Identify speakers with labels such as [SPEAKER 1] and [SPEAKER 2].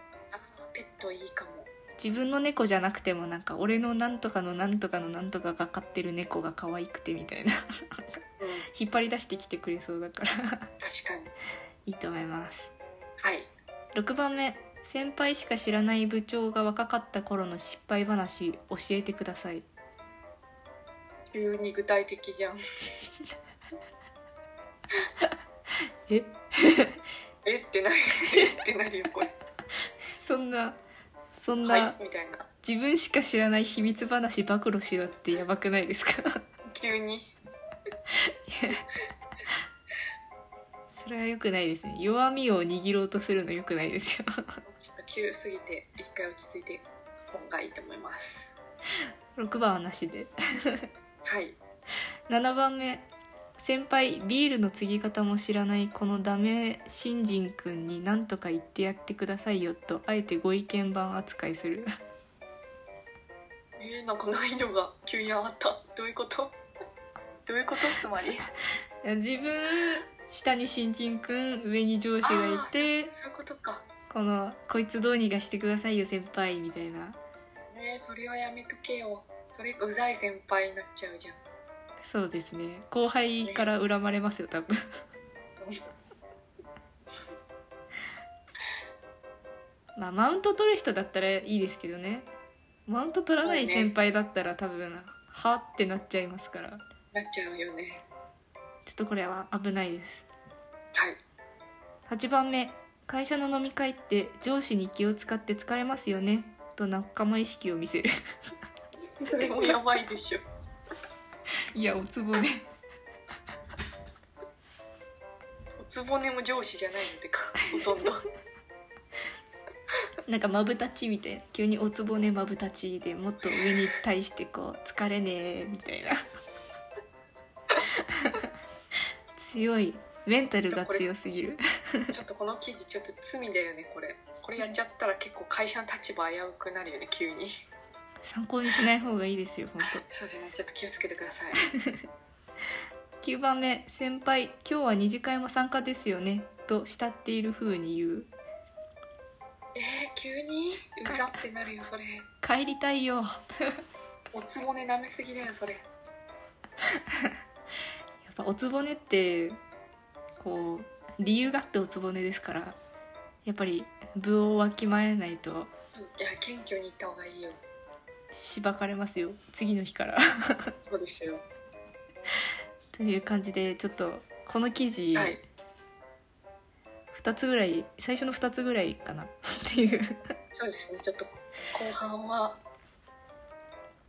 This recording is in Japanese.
[SPEAKER 1] あーペットいいかも
[SPEAKER 2] 自分の猫じゃなくてもなんか俺のなんとかのなんとかのなんとかが飼ってる猫が可愛くてみたいな
[SPEAKER 1] うん
[SPEAKER 2] 引っ張り出してきてくれそうだから
[SPEAKER 1] 確かに
[SPEAKER 2] いいと思います
[SPEAKER 1] はい
[SPEAKER 2] 6番目先輩しか知らない部長が若かった頃の失敗話教えてください
[SPEAKER 1] 急に具体的じゃん
[SPEAKER 2] え
[SPEAKER 1] えってなるえってなるよこれ
[SPEAKER 2] そんなそんな、
[SPEAKER 1] はいみたいな
[SPEAKER 2] 自分しか知らない秘密話暴露しろってやばくないですか
[SPEAKER 1] 急に
[SPEAKER 2] それは良くないですね弱みを握ろうとするの良くない ですよ
[SPEAKER 1] ちょっと急すぎて一回落ち着いて本がいいと思います
[SPEAKER 2] 6番はなしで
[SPEAKER 1] はい
[SPEAKER 2] 7番目先輩ビールの継ぎ方も知らないこのダメ新人くんに何とか言ってやってくださいよとあえてご意見番扱いする
[SPEAKER 1] えー、なんか難易度が急に上がったどういうことどういうことつまり
[SPEAKER 2] 自分下に新人くん上に上司がいて
[SPEAKER 1] そういうことか
[SPEAKER 2] この「こいつどうにかしてくださいよ先輩」みたいな
[SPEAKER 1] ねえそれはやめとけよそれうざい先輩になっちゃうじゃん
[SPEAKER 2] そうですね後輩から恨まれますよ多 分まあマウント取る人だったらいいですけどねマウント取らない先輩だったら多分はってなっちゃいますからち
[SPEAKER 1] なっちゃうよね
[SPEAKER 2] ょっとこれは危ないです
[SPEAKER 1] はい
[SPEAKER 2] 8番目会社の飲み会って上司に気を使って疲れますよねと仲間意識を見せる
[SPEAKER 1] それもやばいでしょ
[SPEAKER 2] いやおつぼね
[SPEAKER 1] おつぼねも上司じゃないのでかほとんど
[SPEAKER 2] なんかまぶたちみたいな急におつぼねまぶたちでもっと上に対してこう疲れねえみたいな強いメンタルが強すぎる
[SPEAKER 1] ちょっとこの記事ちょっと罪だよねこれこれやっちゃったら結構会社の立場危うくなるよね急に
[SPEAKER 2] 参考にしない方がいいですよ本
[SPEAKER 1] そうですねちょっと気をつけてください
[SPEAKER 2] 当9番目先輩今日は二次会も参加ですよねと慕っている風に言う
[SPEAKER 1] えー、急にうざってなるよそれ
[SPEAKER 2] 帰りたいよ
[SPEAKER 1] おつぼね舐めすぎだよそれ
[SPEAKER 2] やっぱおつぼねってこう理由があっておつぼねですからやっぱり部をわきまえないと
[SPEAKER 1] いや謙虚に行った方がいいよ
[SPEAKER 2] しばかれますよ次の日から
[SPEAKER 1] そうですよ
[SPEAKER 2] という感じでちょっとこの記事
[SPEAKER 1] はい
[SPEAKER 2] 2つぐらい最初の2つぐらいかな っていう
[SPEAKER 1] そうですねちょっと後半は